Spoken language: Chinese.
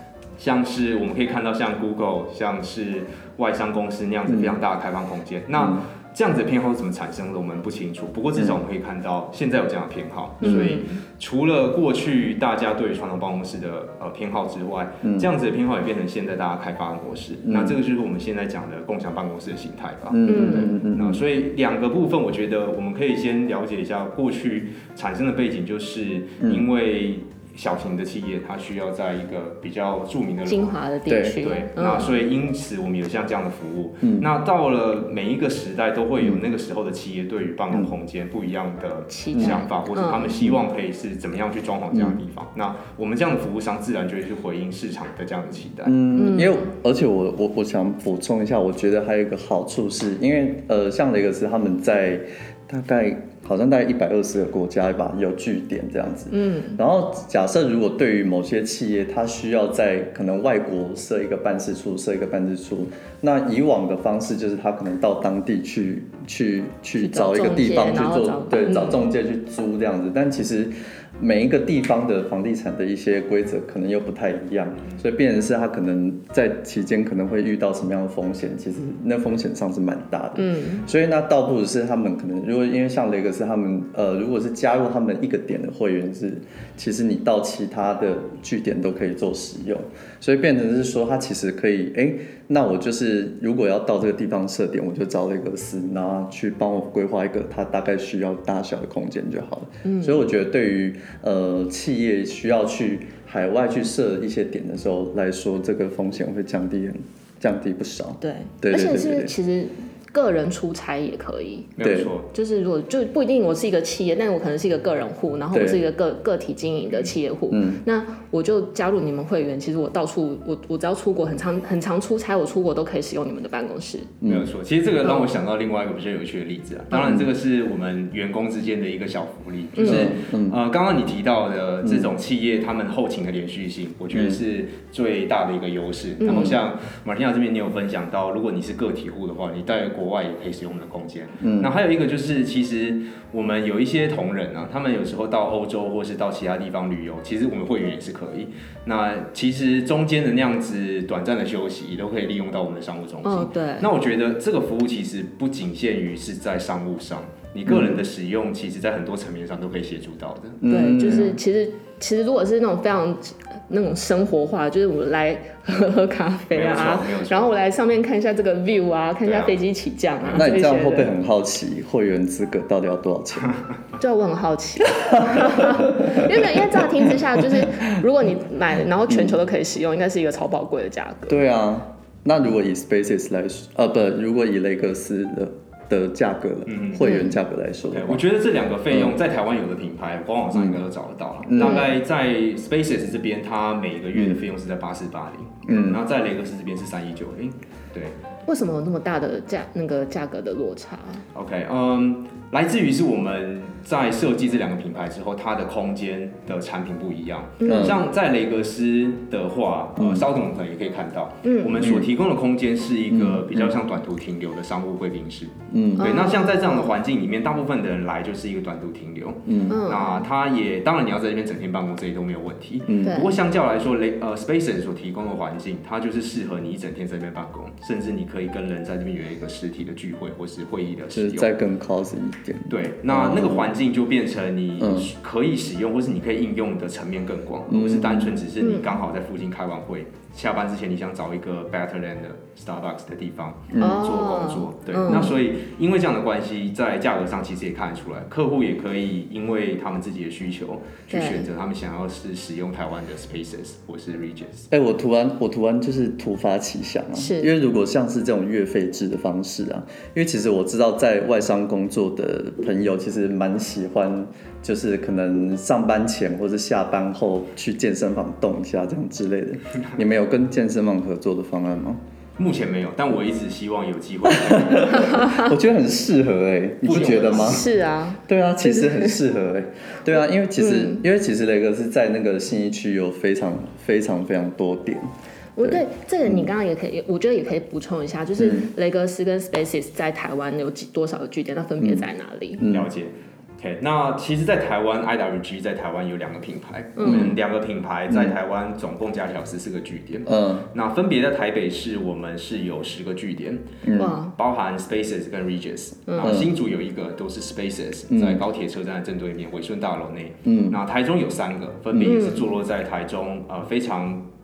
像是我们可以看到，像 Google，像是外商公司那样子非常大的开放空嗯间。那这样子的偏好是怎么产生的，我们不清楚。不过至少我们可以看到，现在有这样的偏好，嗯所以除了过去大家对传统办公室的呃偏好之外，嗯这样子的偏好也变成现在大家开发的模式。嗯那这个就是我们现在讲的共享办公室的形态吧。嗯嗯嗯那所以两个部分，我觉得我们可以先了解一下过去产生的背景，就是嗯因为小型的企业它需要在一个比较著名的精华的地嗯对区，对，那嗯，所以因此我们有像这样的服务。嗯那到了每一个时代，都会有那个时候的企业对于办公嗯空间不一样的期待想法，或者他们希望可以是怎么样去装潢这样的地方。那我们这样的服务商自然就会去回应市场的这样的期待。嗯，因为而且我我我想补充一下，我觉得还有一个好处是，因为呃，像雷克斯他们在大概好像大概一百二十个国家吧有据点这样子。嗯，然后假设如果对于某些企业，它需要在可能外国设一个办事处，设一个办事处，那以往的方式就是他可能到当地去去去去找找一个中地介方去然后找做，对，嗯找中介去租这样子。但其实每一个地方的房地产的一些规则可能又不太一样，所以变成是他可能在期间可能会遇到什么样的风险，其实那风险上是蛮大的。嗯，所以那倒不如是他们可能，如果因为像雷克斯他们，呃，如果是加入他们一个点的会员制，其实你到其他的据点都可以做使用，所以变成是说，它其实可以，哎、那我就是如果要到这个地方设点，我就找雷克斯，然后去帮我规划一个它大概需要大小的空间就好了。嗯，所以我觉得对于呃企业需要去海外去设一些点的时候来说，这个风险会降低很降低不少。对，对对而对且对是对其实个人出差也可以。没有错。就是如果就不一定我是一个企业，但我可能是一个个人户，然后我对是一个个个体经营的企业户，嗯那我就加入你们会员。其实我到处我我只要出国很常很常出差，我出国都可以使用你们的办公室。嗯没有错，其实这个让我想到另外一个比较有趣的例子啊。当然，这个是我们员工之间的一个小福利，就是嗯呃，刚刚你提到的这种企业，他们后勤的连续嗯性，我觉得是最大的一个优势。那么像马天亚这边，你有分享到，如果你是个体户的话，你在国外也可以使用我们的空间。嗯，那还有一个就是，其实我们有一些同仁啊，他们有时候到欧洲或是到其他地方旅游，其实我们会员也是可以。那其实中间的那样子短暂的休息，都可以利用到我们的商务中心。嗯，对，那我觉得这个服务其实不仅限于是在商务上，你个人的使用，其实在很多层面上都可以协助到的。嗯嗯对，就是其实其实如果是那种非常呃那种生活化，就是我来喝喝咖啡啊没有错没有，错然后我来上面看一下这个 view 啊，看一对下啊飞机起降啊，那你这样些会不会的很好奇会员资格到底要多少钱？对，我很好 奇，因为没有因为乍听之下，就是 如果你买，然后全球都可以使用，应该是一个超宝贵的价格。对啊，那如果以 Spaces 来说，呃不，如果以雷克斯的的价格了，会员价格来说对的，话我，觉得这两个费用在台湾有的品牌官网上应该都找得到了。嗯大概在 Spaces 这边，它每个月的费用是在八四八零，嗯然后在雷克斯这边是三一九零。对为什么有那么大的价那个价格的落差？ ，OK，嗯，来自于是我们在设计这两个品牌之后，它的空间的产品不一样。嗯像在雷格斯的话，呃，稍等可能也可以看到，嗯我们所提供的空间是一个比较像短途停留的商务贵宾室。嗯对，嗯那像在这样的环境里面，大部分的人来就是一个短途停留。嗯嗯，那他也当然你要在这边整天办公，这些都没有问题。对不过相较来说，雷呃 Spaces 所提供的环境，它就是适合你一整天在这边办公，甚至你可以跟人在这边有一个实体的聚会或是会议的就使是用。再更 cosy 一点，对，那那个环境就变成你嗯可以使用，或是你可以应用的层面更广，而不是单纯只是嗯你刚好在附近开完会，下班之前你想找一个 better than 的 Starbucks 的地方嗯做工作。对，嗯那所以因为这样的关系，在价格上其实也看得出来，客户也可以因为他们自己的需求去对选择他们想要是使用台湾的 Spaces 或是 Regis。哎、我突然我突然就是突发奇想啊，是因为如果像是这种月费制的方式啊，因为其实我知道在外商工作的朋友其实蛮喜欢，就是可能上班前或者下班后去健身房动一下这样之类的。你们有跟健身房合作的方案吗？目前没有，但我一直希望有机会。 我觉得很适合哎、你不觉得吗？是啊，对啊，其实很适合哎、 对啊，因为其实、嗯因为其实雷哥是在那个信义区有非常非常非常多点，我对这个你刚刚也可以，我觉得也可以补充一下，就是嗯雷格斯跟 Spaces 在台湾有几多少个据点，它分嗯别在哪里？了解。OK，那其实，在台湾 IWG 在台湾有两个品牌，嗯我们两个品牌在台湾总共加起来有十四个据点。嗯那分别在台北市，我们是有十个据点，哇，包含 Spaces 跟 Regis，然后新竹有一个都是 Spaces，在高铁车站的正对面，伟顺大楼内。嗯，那台中有三个，分别也是坐落在台中呃非常